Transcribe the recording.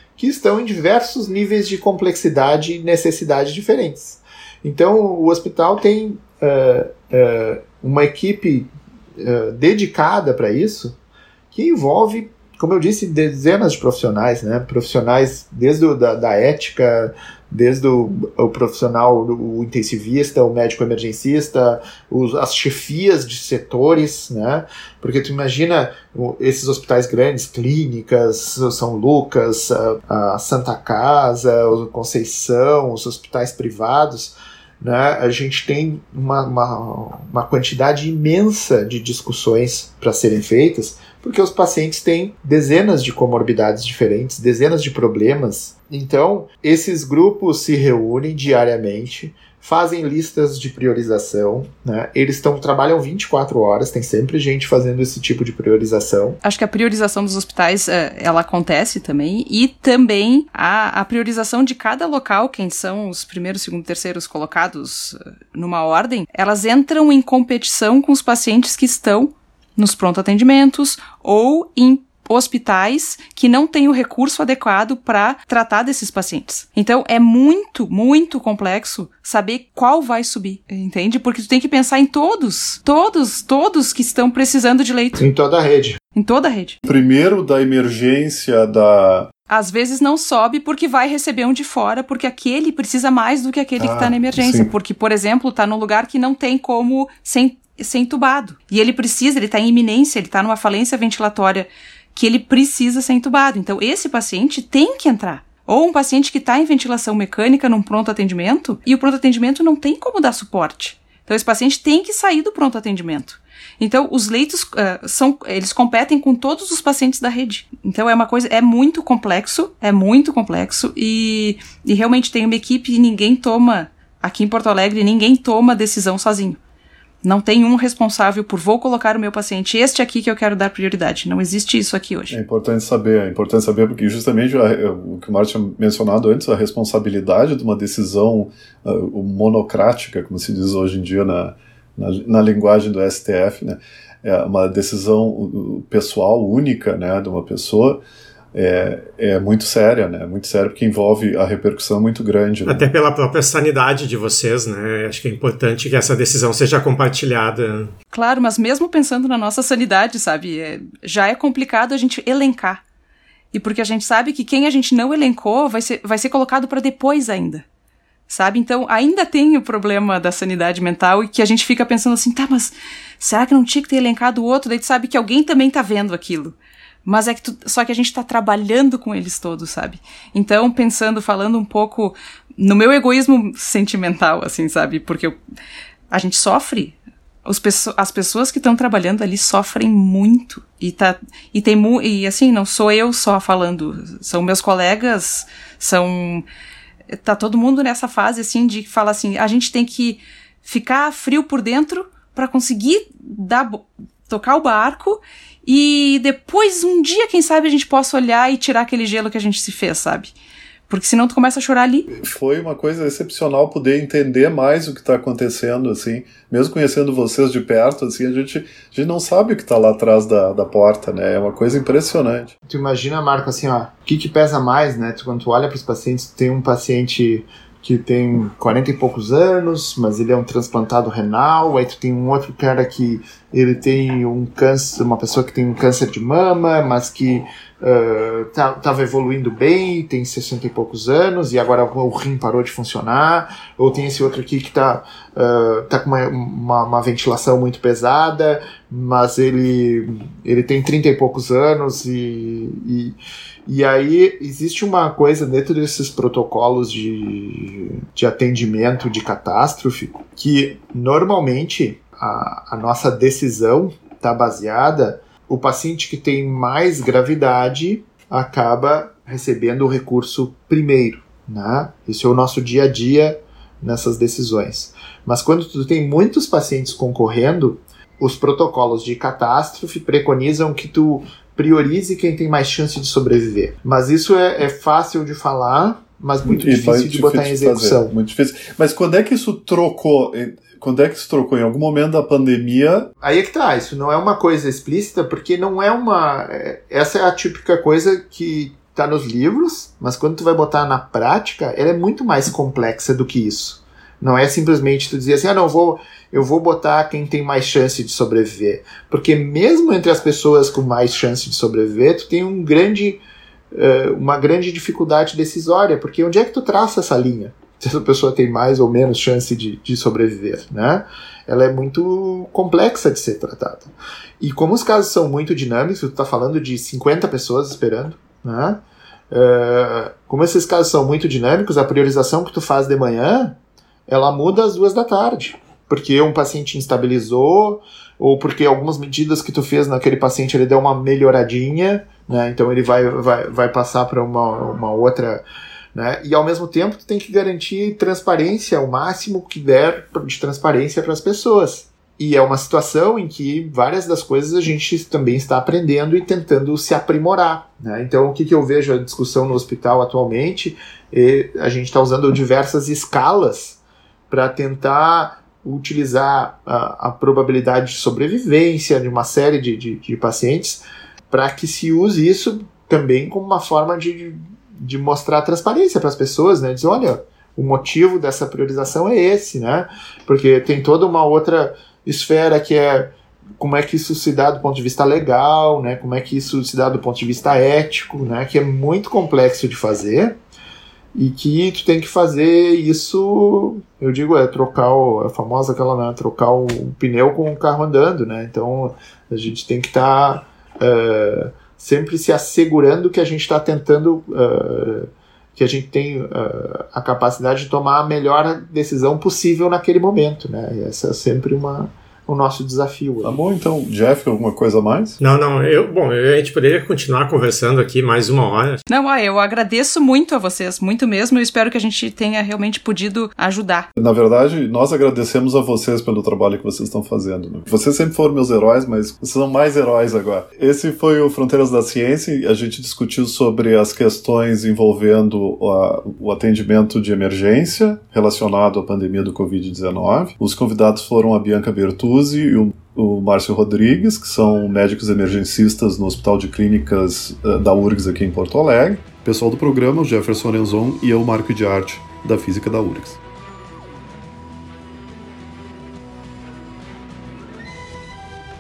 que estão em diversos níveis de complexidade e necessidade diferentes. Então, o hospital tem uh, uh, uma equipe uh, dedicada para isso que envolve como eu disse, dezenas de profissionais, né? Profissionais desde o, da, da ética, desde o, o, profissional, o intensivista, o médico emergencista, os, as chefias de setores, né? Porque tu imagina esses hospitais grandes, clínicas, São Lucas, a, a Santa Casa, o Conceição, os hospitais privados, né? A gente tem uma, uma, uma quantidade imensa de discussões para serem feitas porque os pacientes têm dezenas de comorbidades diferentes, dezenas de problemas. Então, esses grupos se reúnem diariamente, fazem listas de priorização, né? Eles estão trabalham 24 horas, tem sempre gente fazendo esse tipo de priorização. Acho que a priorização dos hospitais, é, ela acontece também, e também a, a priorização de cada local, quem são os primeiros, segundo, terceiros colocados é, numa ordem, elas entram em competição com os pacientes que estão nos pronto atendimentos ou em hospitais que não têm o recurso adequado para tratar desses pacientes. Então é muito, muito complexo saber qual vai subir, entende? Porque tu tem que pensar em todos, todos, todos que estão precisando de leito. Em toda a rede. Em toda a rede. Primeiro da emergência da às vezes não sobe porque vai receber um de fora, porque aquele precisa mais do que aquele ah, que está na emergência. Sim. Porque, por exemplo, está num lugar que não tem como sem ser entubado. E ele precisa, ele está em iminência, ele está numa falência ventilatória que ele precisa ser entubado. Então, esse paciente tem que entrar. Ou um paciente que está em ventilação mecânica num pronto atendimento e o pronto atendimento não tem como dar suporte. Então, esse paciente tem que sair do pronto atendimento. Então, os leitos uh, são, eles competem com todos os pacientes da rede. Então, é uma coisa, é muito complexo, é muito complexo e, e realmente tem uma equipe e ninguém toma, aqui em Porto Alegre, ninguém toma decisão sozinho. Não tem um responsável por vou colocar o meu paciente este aqui que eu quero dar prioridade. Não existe isso aqui hoje. É importante saber, é importante saber porque justamente o que o Martin tinha mencionado antes, a responsabilidade de uma decisão uh, monocrática, como se diz hoje em dia na, na, na linguagem do STF, né? É uma decisão pessoal única, né, de uma pessoa é, é muito séria, né? Muito séria porque envolve a repercussão muito grande. Né? Até pela própria sanidade de vocês, né? Acho que é importante que essa decisão seja compartilhada. Claro, mas mesmo pensando na nossa sanidade, sabe? É, já é complicado a gente elencar. E porque a gente sabe que quem a gente não elencou vai ser, vai ser colocado para depois ainda sabe? Então ainda tem o problema da sanidade mental e que a gente fica pensando assim, tá, mas será que não tinha que ter elencado o outro? Daí tu sabe que alguém também tá vendo aquilo. Mas é que tu, só que a gente tá trabalhando com eles todos, sabe? Então, pensando, falando um pouco no meu egoísmo sentimental, assim, sabe? Porque eu, a gente sofre. As pessoas que estão trabalhando ali sofrem muito. E, tá, e tem e assim, não sou eu só falando, são meus colegas, são tá todo mundo nessa fase assim de fala assim, a gente tem que ficar frio por dentro para conseguir dar tocar o barco e depois um dia quem sabe a gente possa olhar e tirar aquele gelo que a gente se fez, sabe? Porque senão tu começa a chorar ali. Foi uma coisa excepcional poder entender mais o que está acontecendo, assim. Mesmo conhecendo vocês de perto, assim, a gente, a gente não sabe o que está lá atrás da, da porta, né? É uma coisa impressionante. Tu imagina, Marco, assim, ó, o que, que pesa mais, né? Tu, quando tu olha para os pacientes, tem um paciente que tem 40 e poucos anos, mas ele é um transplantado renal, aí tu tem um outro cara que ele tem um câncer, uma pessoa que tem um câncer de mama, mas que estava uh, evoluindo bem, tem 60 e poucos anos, e agora o rim parou de funcionar, ou tem esse outro aqui que está uh, tá com uma, uma, uma, ventilação muito pesada, mas ele, ele tem 30 e poucos anos e, e e aí existe uma coisa dentro desses protocolos de, de atendimento de catástrofe que normalmente a, a nossa decisão está baseada o paciente que tem mais gravidade acaba recebendo o recurso primeiro, né? Isso é o nosso dia a dia nessas decisões. Mas quando tu tem muitos pacientes concorrendo, os protocolos de catástrofe preconizam que tu priorize quem tem mais chance de sobreviver. Mas isso é, é fácil de falar, mas muito e difícil de botar em execução. Fazer, muito difícil. Mas quando é que isso trocou? Quando é que isso trocou? Em algum momento da pandemia? Aí é que tá, isso não é uma coisa explícita, porque não é uma. É, essa é a típica coisa que tá nos livros, mas quando tu vai botar na prática, ela é muito mais complexa do que isso. Não é simplesmente tu dizer assim, ah, não, vou, eu vou botar quem tem mais chance de sobreviver. Porque mesmo entre as pessoas com mais chance de sobreviver, tu tem um grande, uh, uma grande dificuldade decisória, porque onde é que tu traça essa linha? Se essa pessoa tem mais ou menos chance de, de sobreviver, né? Ela é muito complexa de ser tratada. E como os casos são muito dinâmicos, tu está falando de 50 pessoas esperando, né? Uh, como esses casos são muito dinâmicos, a priorização que tu faz de manhã ela muda às duas da tarde. Porque um paciente instabilizou, ou porque algumas medidas que tu fez naquele paciente ele deu uma melhoradinha, né? Então ele vai, vai, vai passar para uma, uma outra. Né? E ao mesmo tempo tu tem que garantir transparência, o máximo que der de transparência para as pessoas. E é uma situação em que várias das coisas a gente também está aprendendo e tentando se aprimorar. Né? Então, o que, que eu vejo a discussão no hospital atualmente? É, a gente está usando diversas escalas para tentar utilizar a, a, probabilidade de sobrevivência de uma série de, de, de pacientes para que se use isso também como uma forma de, de mostrar transparência para as pessoas, né? Dizer, olha, o motivo dessa priorização é esse, né? Porque tem toda uma outra esfera que é como é que isso se dá do ponto de vista legal, né? Como é que isso se dá do ponto de vista ético, né? Que é muito complexo de fazer e que tu tem que fazer isso, eu digo, é trocar o, é famosa aquela, né, trocar o, pneu com o carro andando, né, então a gente tem que estar tá, uh, sempre se assegurando que a gente está tentando, uh, que a gente tem uh, a capacidade de tomar a melhor decisão possível naquele momento, né, e essa é sempre uma, o nosso desafio. Tá bom, então, Jeff, alguma coisa a mais? Não, não, eu, bom, a gente poderia continuar conversando aqui mais uma hora. Não, ah, eu agradeço muito a vocês, muito mesmo, eu espero que a gente tenha realmente podido ajudar. Na verdade, nós agradecemos a vocês pelo trabalho que vocês estão fazendo. Né? Vocês sempre foram meus heróis, mas vocês são mais heróis agora. Esse foi o Fronteiras da Ciência, e a gente discutiu sobre as questões envolvendo a, o atendimento de emergência relacionado à pandemia do Covid-19. Os convidados foram a Bianca Bertu Suzy e o, o Márcio Rodrigues, que são médicos emergencistas no Hospital de Clínicas uh, da URGS aqui em Porto Alegre. Pessoal do programa, o Jefferson Renzon e eu, Marco de Arte, da Física da URGS.